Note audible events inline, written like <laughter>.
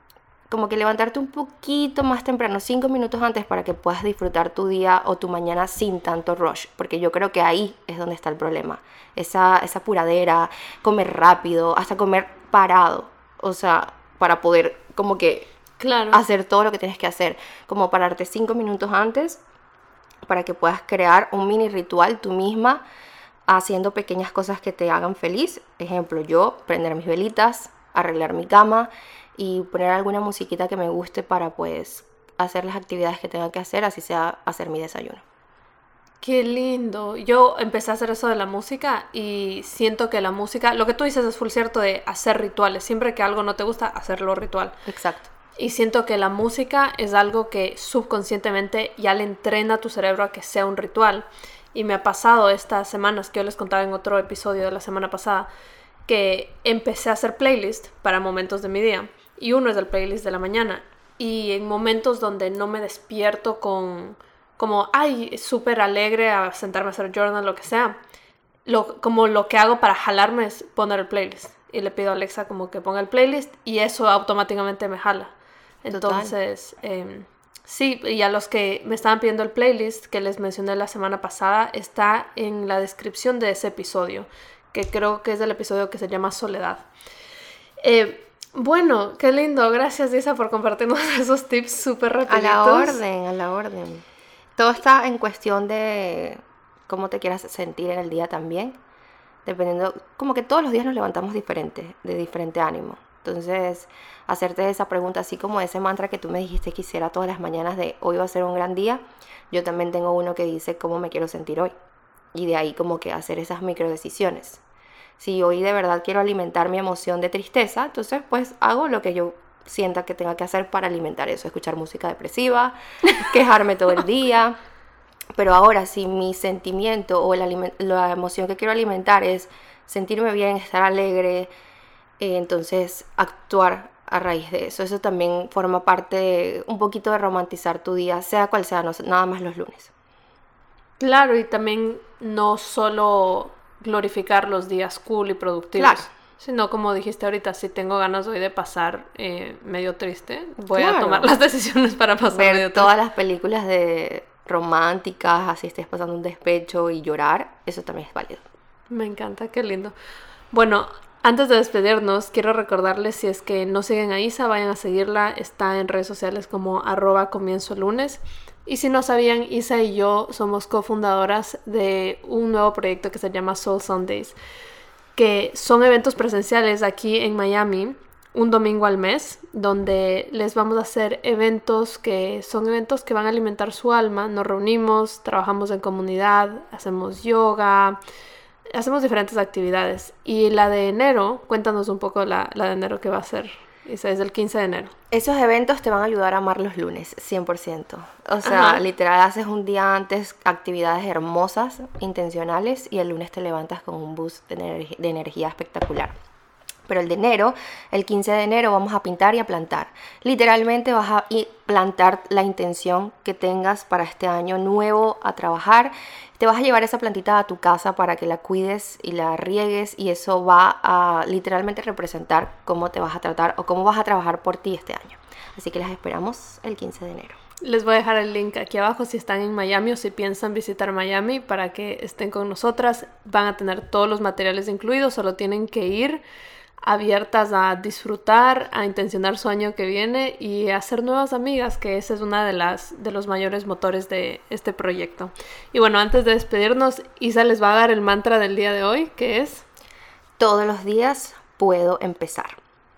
como que levantarte un poquito más temprano, cinco minutos antes, para que puedas disfrutar tu día o tu mañana sin tanto rush, porque yo creo que ahí es donde está el problema, esa, esa puradera, comer rápido, hasta comer parado, o sea, para poder como que Claro. hacer todo lo que tienes que hacer, como pararte cinco minutos antes para que puedas crear un mini ritual tú misma haciendo pequeñas cosas que te hagan feliz. Ejemplo, yo prender mis velitas, arreglar mi cama y poner alguna musiquita que me guste para pues hacer las actividades que tenga que hacer, así sea hacer mi desayuno. Qué lindo. Yo empecé a hacer eso de la música y siento que la música, lo que tú dices es full cierto de hacer rituales. Siempre que algo no te gusta, hacerlo ritual. Exacto. Y siento que la música es algo que subconscientemente ya le entrena a tu cerebro a que sea un ritual. Y me ha pasado estas semanas que yo les contaba en otro episodio de la semana pasada que empecé a hacer playlist para momentos de mi día. Y uno es el playlist de la mañana. Y en momentos donde no me despierto con como, ay, súper alegre a sentarme a hacer journal, lo que sea. Lo, como lo que hago para jalarme es poner el playlist. Y le pido a Alexa como que ponga el playlist y eso automáticamente me jala. Entonces, eh, sí, y a los que me estaban pidiendo el playlist que les mencioné la semana pasada, está en la descripción de ese episodio, que creo que es el episodio que se llama Soledad. Eh, bueno, qué lindo. Gracias, Lisa, por compartirnos <laughs> esos tips súper A rapiditos. la orden, a la orden. Todo está en cuestión de cómo te quieras sentir en el día también. Dependiendo, como que todos los días nos levantamos diferentes, de diferente ánimo. Entonces, hacerte esa pregunta, así como ese mantra que tú me dijiste que hiciera todas las mañanas de hoy va a ser un gran día, yo también tengo uno que dice cómo me quiero sentir hoy. Y de ahí como que hacer esas micro decisiones. Si hoy de verdad quiero alimentar mi emoción de tristeza, entonces pues hago lo que yo sienta que tenga que hacer para alimentar eso, escuchar música depresiva, <laughs> quejarme todo el día. Pero ahora si mi sentimiento o el la emoción que quiero alimentar es sentirme bien, estar alegre, eh, entonces actuar a raíz de eso. Eso también forma parte de un poquito de romantizar tu día, sea cual sea, no, nada más los lunes. Claro, y también no solo glorificar los días cool y productivos, Claro. sino como dijiste ahorita, si tengo ganas hoy de pasar eh, medio triste, voy a tomar <laughs> las decisiones para pasar medio triste. todas las películas de románticas, así estés pasando un despecho y llorar, eso también es válido. Me encanta, qué lindo. Bueno, antes de despedirnos, quiero recordarles si es que no siguen a Isa, vayan a seguirla. Está en redes sociales como arroba comienzo lunes. Y si no sabían, Isa y yo somos cofundadoras de un nuevo proyecto que se llama Soul Sundays, que son eventos presenciales aquí en Miami, un domingo al mes, donde les vamos a hacer eventos que son eventos que van a alimentar su alma. Nos reunimos, trabajamos en comunidad, hacemos yoga, hacemos diferentes actividades. Y la de enero, cuéntanos un poco la, la de enero que va a ser. Esa es el 15 de enero. Esos eventos te van a ayudar a amar los lunes, 100%. O sea, Ajá. literal haces un día antes actividades hermosas, intencionales, y el lunes te levantas con un boost de, energi- de energía espectacular. Pero el de enero, el 15 de enero, vamos a pintar y a plantar. Literalmente vas a plantar la intención que tengas para este año nuevo a trabajar. Te vas a llevar esa plantita a tu casa para que la cuides y la riegues y eso va a literalmente representar cómo te vas a tratar o cómo vas a trabajar por ti este año. Así que las esperamos el 15 de enero. Les voy a dejar el link aquí abajo si están en Miami o si piensan visitar Miami para que estén con nosotras. Van a tener todos los materiales incluidos, solo tienen que ir abiertas a disfrutar, a intencionar su año que viene y a hacer nuevas amigas, que ese es uno de, las, de los mayores motores de este proyecto. Y bueno, antes de despedirnos, Isa les va a dar el mantra del día de hoy, que es... Todos los días puedo empezar.